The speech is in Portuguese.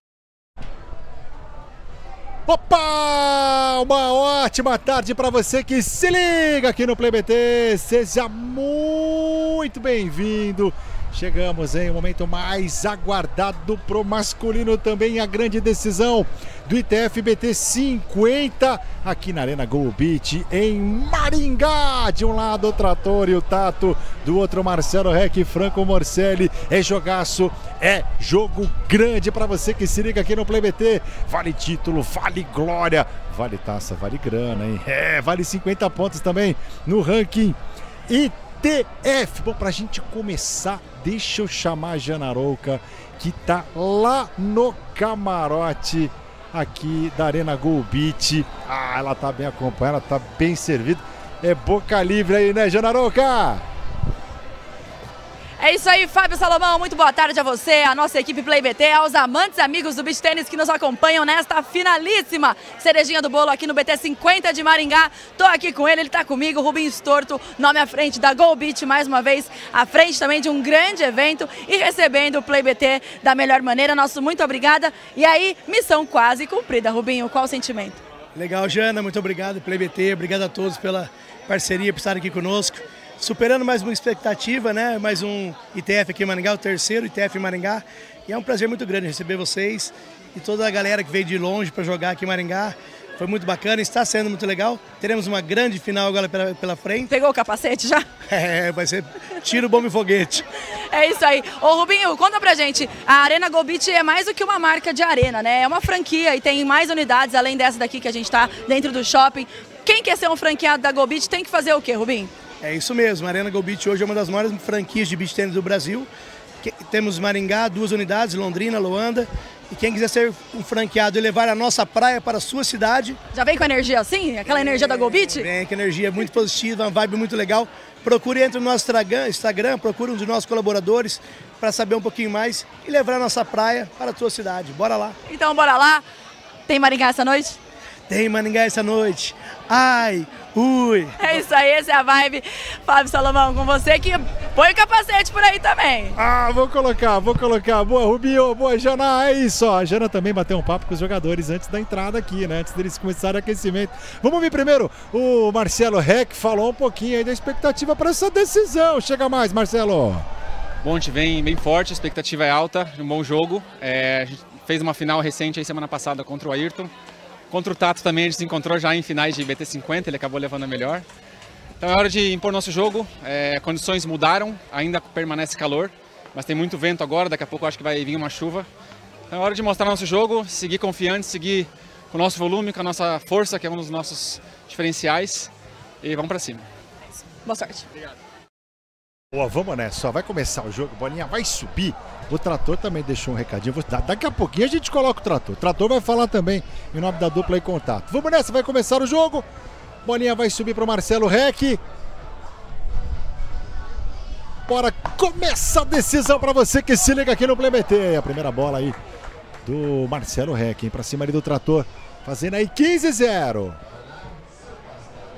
Opa! Uma ótima tarde para você que se liga aqui no Play BT. Seja muito bem-vindo. Chegamos em um momento mais aguardado pro masculino também a grande decisão do ITF-BT 50 aqui na Arena Go Beach em Maringá. De um lado o Trator e o Tato, do outro Marcelo Rec, Franco Morcelli. É jogaço, é jogo grande para você que se liga aqui no Play BT. Vale título, vale glória, vale taça, vale grana, hein? É, vale 50 pontos também no ranking. E TF. Bom, pra gente começar, deixa eu chamar a Jana Rouca, que tá lá no camarote aqui da Arena Go Beach. Ah, ela tá bem acompanhada, tá bem servida. É boca livre aí, né, Jana Rouca? É isso aí, Fábio Salomão. Muito boa tarde a você, a nossa equipe Play BT, aos amantes e amigos do beach tênis que nos acompanham nesta finalíssima cerejinha do bolo aqui no BT 50 de Maringá. Tô aqui com ele, ele tá comigo, Rubinho Storto, nome à frente da Go Beach, mais uma vez, à frente também de um grande evento e recebendo o Play BT da melhor maneira. Nosso muito obrigada. E aí, missão quase cumprida, Rubinho. Qual o sentimento? Legal, Jana, muito obrigado, Play BT, obrigado a todos pela parceria, por estar aqui conosco. Superando mais uma expectativa, né? Mais um ITF aqui em Maringá, o terceiro ITF em Maringá. E é um prazer muito grande receber vocês e toda a galera que veio de longe para jogar aqui em Maringá. Foi muito bacana, está sendo muito legal. Teremos uma grande final agora pela, pela frente. Pegou o capacete já? É, vai ser tiro, bomba e foguete. É isso aí. Ô Rubinho, conta pra gente. A Arena Gobit é mais do que uma marca de arena, né? É uma franquia e tem mais unidades além dessa daqui que a gente tá dentro do shopping. Quem quer ser um franqueado da Gobit tem que fazer o quê, Rubinho? É isso mesmo, a Arena Go Beach hoje é uma das maiores franquias de beach tênis do Brasil. Temos Maringá, duas unidades, Londrina, Luanda. E quem quiser ser um franqueado e levar a nossa praia para a sua cidade, Já vem com energia assim? Aquela energia da Golbit? vem que a energia é muito positiva, uma vibe muito legal. Procure entre o nosso Instagram, Instagram procure um dos nossos colaboradores para saber um pouquinho mais e levar a nossa praia para a sua cidade. Bora lá! Então bora lá. Tem Maringá essa noite? Tem Maringá essa noite. Ai, ui. É isso aí, essa é a vibe. Fábio Salomão, com você que põe o capacete por aí também. Ah, vou colocar, vou colocar. Boa, Rubinho, boa, Jana. É isso, ó. A Jana também bateu um papo com os jogadores antes da entrada aqui, né? Antes deles começarem o aquecimento. Vamos ouvir primeiro o Marcelo Reck falou um pouquinho aí da expectativa para essa decisão. Chega mais, Marcelo. Bom, a gente vem bem forte, a expectativa é alta, um bom jogo. É, a gente fez uma final recente aí semana passada contra o Ayrton. Contra o Tato também a gente se encontrou já em finais de BT50, ele acabou levando a melhor. Então é hora de impor nosso jogo, é, condições mudaram, ainda permanece calor, mas tem muito vento agora, daqui a pouco eu acho que vai vir uma chuva. Então é hora de mostrar nosso jogo, seguir confiante, seguir com o nosso volume, com a nossa força, que é um dos nossos diferenciais, e vamos para cima. Boa sorte. Boa, vamos nessa. Só vai começar o jogo, bolinha vai subir. O trator também deixou um recadinho. Daqui a pouquinho a gente coloca o trator. O trator vai falar também em nome da dupla em contato. Vamos nessa, vai começar o jogo. Bolinha vai subir para o Marcelo Reck. Bora, começa a decisão para você que se liga aqui no Play BT. A primeira bola aí do Marcelo Reck, para cima ali do trator. Fazendo aí 15-0.